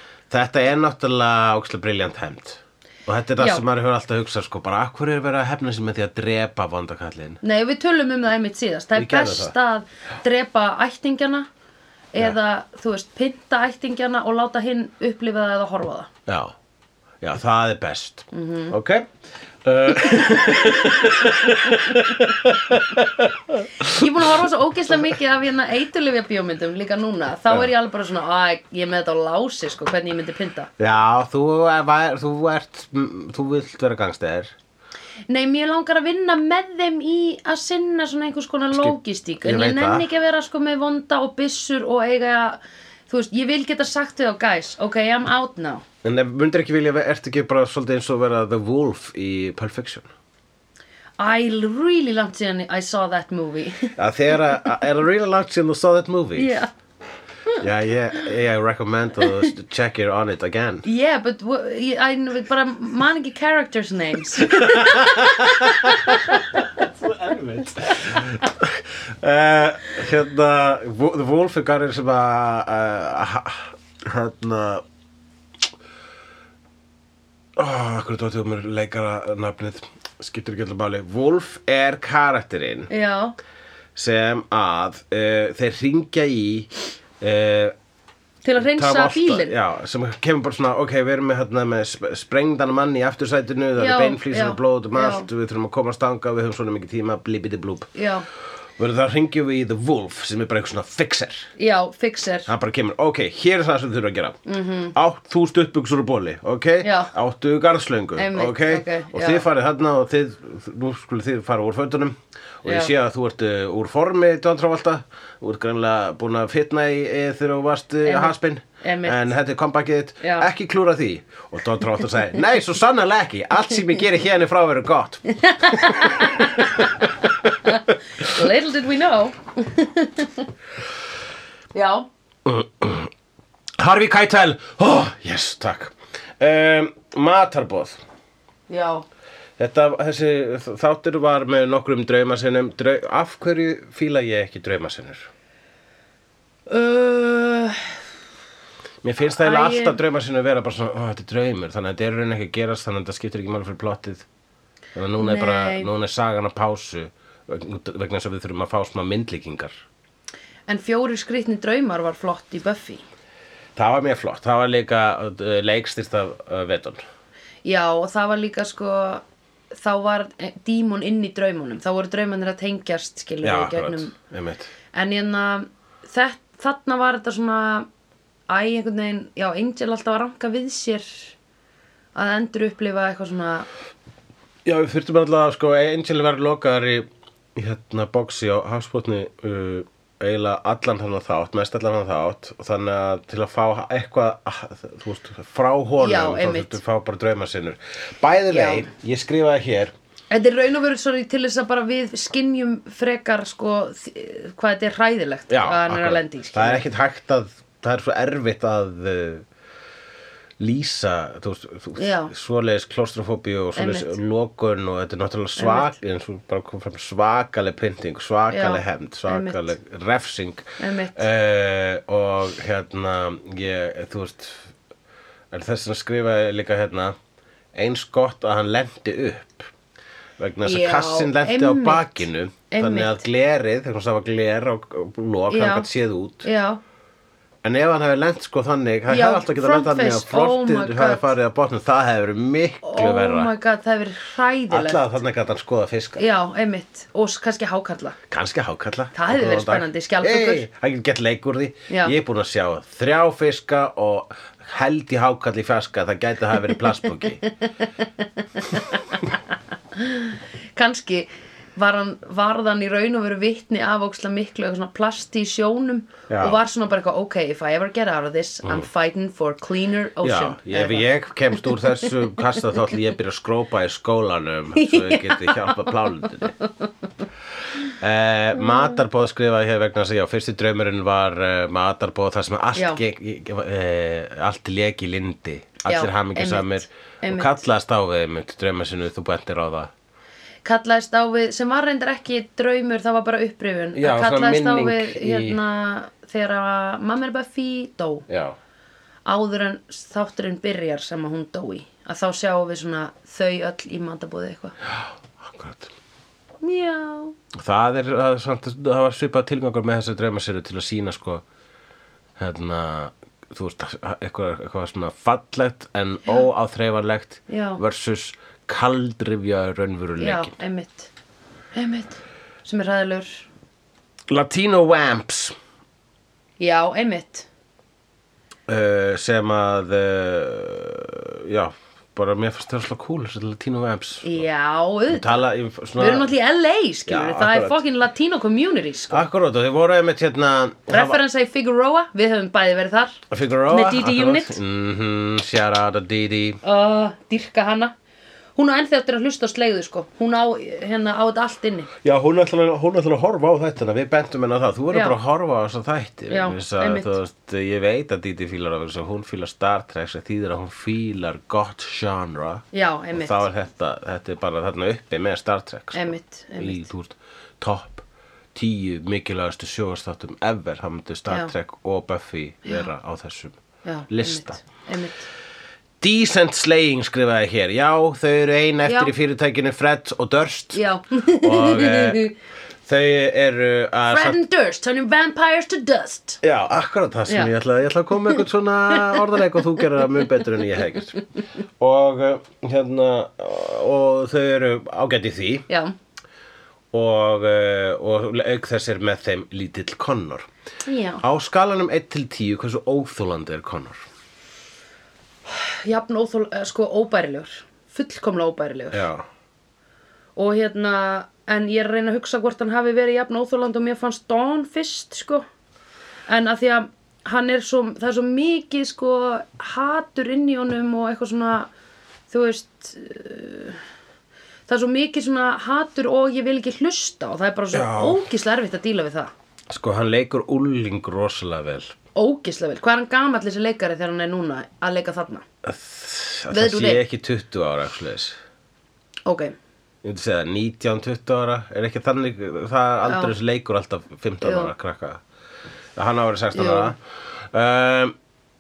Þetta er náttúrulega ókslega briljant hefnd. Og þetta er það Já. sem maður hefur alltaf að hugsa sko, bara akkur er verið að hefna sér með því að drepa vondakallin. nei, við tölum um það einmitt síðast Það er Við gerðum best það. að drepa ættingjana eða, þú veist, pynta ættingjana og láta hinn upplifa það eða horfa á það Já, já, það er best. Mhm. -hmm. Ok. Uh, Ég er búin að horfa svo ógeðslega mikið af hérna eiturlifja bíómyndum líka núna Þá er ég alveg bara svona, að ég er með þetta á lási sko, hvernig ég myndi pynta Já, þú, er, var- þú ert, mm, þú vilt vera gangstæðir. Nei, mér langar að vinna með þeim í að sinna svona einhvers konar lógistík En ég ég veit það. nenni ekki að vera sko með vonda og byssur og eiga Þú veist, ég vil geta sagt þau á guys, ok, I'm out now En ef myndir ekki vilja, ertu ekki bara svolítið eins og vera The Wolf í Pulp Fiction? I really langt síðan I saw that movie Að þegar að, að- er það really langt síðan þú saw that movie? Já, yeah, yeah, yeah, I recommend to s- check it on it again. Yeah, but wha- ég- I kn- bara man ekki characters names Uh, hérna, Wo- The Wolfengar er sem að, uh, ha- hérna, oh, hvernig tóttu um leikara nafnið, skiptir ekki öllu máli. Wolf er karakterinn Já, sem að uh, þeir ringja í uh, til að hreinsa bílinn já, sem kemur bara svona, ok, við erum með, hérna, með sp- sprengdan mann í aftursætinu það Já, eru beinflýsir já, og blóð um já. allt við þurfum að komast þangað, við höfum svona mikið tíma blibidi blúb Já, Verður það ringjum við í The Wolf sem er bara eitthvað svona fixer já, fixer Það bara kemur, ok, hér er það sem þú þurfum að gera mm -hmm. Átt þú stuttbuxur og bóli, ok Mhm. Já. Áttu garðslöngu, Einmitt, ok ok, Og já. þið farið þarna og þið, nú skulle þið fara úr fötunum Og ég Já. sé að þú ert uh, úr formi, John Travolta Þú ert greinlega búin að fitna í, í þegar þú varst uh, Einmitt, haspin einmitt. En þetta er comebackið þitt, Já. ekki klúra því Og John Travolta sagði, nei, svo sannarlega ekki Allt sem ég gerir hérna er frá verið gott Little did we know Já, Harfi Keitel, oh, yes, takk um, Matarboð já Þetta, þessi þáttur var með nokkrum draumasinnum Drau, Af hverju fíla ég ekki draumasinnur? uh, Mér finnst það Æ, eiginlega ég- alltaf draumasinnur vera bara svona, ó, þetta er draumur Þannig að þetta er í raun ekki að gerast, þannig að þetta skiptir ekki máli fyrir plottið Þannig að núna er bara, Nei. núna er sagan að pásu vegna vegna þess að við þurfum að fá smá myndlíkingar En fjóri skrýtni draumar var flott í Buffy Það var mjög flott, það var líka uh, leikstyrst af uh, vetun Já, og það var líka sko þá var eh, dímon inn í draumunum þá voru draumanir að tengjast skilur Já, við akkurat, gegnum einmitt en hérna þett, þarna var þetta svona æ, einhvern veginn, já, Angel alltaf að ranka við sér að endur upplifa eitthvað svona Já, við þurftum alltaf að sko Angel verður lokaðar í, í hérna boxi á hafsbótni uh, eiginlega allan hann þátt, mest allan hann þátt og þannig að til að fá eitthvað að, þú veist, frá honum Já, þá einmitt. þurftum við að fá bara drauma sinnur Bæði vei, ég skrifaði hér Þetta er raun og verið sorry, til þess að bara við skinjum frekar sko þ- hvað þetta er hræðilegt Já, að hann er akkurat. að lendi það er ekkit hægt að það er svo erfitt að uh, lýsa þú veist, þú- Já. svoleiðis klostrofóbíu og svoleiðis Einmitt. lokun og þetta er náttúrulega svak eins og bara kom fram svakaleg pynting svakaleg Já, hefnd, svakaleg refsing Einmitt. uh, og hérna ég, þú veist er þess að skrifa líka hérna eins gott að hann lendi upp vegna þess Já, að kassin lendi á einmitt. bakinu þannig Einmitt. að glerið, þegar það var gler og, og lok, Já. hann gætt séð út Já, en ef hann hefði lent sko þannig hann Já, hefði alltaf getað lent þannig að frontface, oh my frontið hefði God. farið að botnum það hefði verið miklu oh verra my god, það er verið hræðilegt alltaf þannig að hann skoða fiska Já, einmitt, og s- kannski hákalla kannski hákalla Það hefði verið Góðan dag. spennandi, skjaldbökur. Hey, hann getur gett leik úr því Já. ég er búin að sjá þrjá fiska og held í hákall í fjaska það gæti að hafa verið plastbóki kannski var hann, varð hann í raun og veru vitni af óksla miklu eitthvað svona plasti í sjónum Já. Mm. og var svona bara eitthvað, ok, if I ever get out of this I'm fighting for cleaner Já, ocean ef ég kemst úr þessu kasta þá ætlum ég að byrja að skrópa í skólanum svo ég geti hjálpa plálundinni uh, Matarbóð skrifaði hér vegna þess að já, fyrsti draumurinn var uh, matarbóð þar sem Já. allt, gek, uh, allt lék í lindi allir Já, hamingisamir einmitt, og einmitt. kallaðast á við einmitt drauma sinu þú bentir á það kallaðist á við, sem var reyndar ekki draumur, það var bara upprifun Já, Að svona kallaðist á minning við í- hérna þegar að mamma er bara fí dó Já, áður en þátturinn byrjar sem að hún dói að þá sjáum við svona þau öll í matabóði eitthvað akkurat já, Það er, það, er samt, það var svipað tilgangur með þessa draumaseru til að sína sko, hérna, þú veist, eitthvað, eitthvað svona fallegt en óáþreifanlegt Já. versus kaldrifja já, raunveruleikin. einmitt einmitt, sem er hræðilegur Latino Wamps já, einmitt uh, sem að, uh, já, bara mér fannst það slá cool, þessi Latino Wamps. Já, auðvitað. Tala, ég, Við svona, erum náttúrulega í LA, skilur Já, við, það er akkurat. fokkin latino community, sko. Akkurát, og þið voru einmitt hérna það var- Referensa í Figueroa, við höfum bæði verið þar. Figueroa með DD Unit. Mhm, mm -hmm, Shout out að DD Uh, dyrka hana. hún á ennþá eftir að hlusta á slegðu sko hún á, hérna, á þetta allt inni Já, hún ætlar, að- hún ætlar að horfa á þetta Við bentum henni á það, þú verður Já. bara að horfa á þessa þætti Já, vegna þess að, einmitt. þú veist, Ég veit að Didi fílar af þessu Hún fílar Star Trek sem þýðir að hún fílar gott genre já, Og einmitt, þá er þetta, þetta er bara þarna uppi með Star Trek sko. einmitt, Í, einmitt. þú veist, topp tíu mikilvægastu sjóðastáttum ever, það myndi Star Já. Trek og Buffy vera á þessum Já, lista. einmitt, einmitt. Decent Slaying skrifaði hér, já, þau eru ein eftir Já. í fyrirtækinu Fred og Durst já og eh, þau eru að Fred and Durst, turning vampires to dust Já, akkurat það sem Já. ég ætlaði, ég ætlaði að koma með eitthvað svona orðanleik og þú gerir það mjög betur en ég hef ekkert. Og eh, hérna, og þau eru ágætt í því já, og, eh, og auk þess er með þeim lítill Connor. já, Á skalanum 1 til 10, hversu óþúlandi er Connor? jafn óþól, eh, sko óbærilegur fullkomlega óbærilegur Já, og hérna en ég er að reyna að hugsa hvort hann hafi verið jafn óþóland og mér fannst Dawn fyrst sko en að því að hann er svo það er svo mikið sko hatur inn í honum og eitthvað svona þú veist uh, það er svo mikið svona hatur og ég vil ekki hlusta og það er bara svo Já. ógislega erfitt að díla við það sko hann leikur úling rosalega vel. ógislega vel, hvað er hann gamall þessi leikari þegar hann er núna að leika þarna Það Veit það þú sé neitt? ekki 20 ára, ekki leis. ok, Ég myndi segja 19-20 ára, er ekki þannig, það er aldrei Já. þessi leikur alltaf 15 Jú. ára krakka. Hann ára 16 Jú. ára. Um,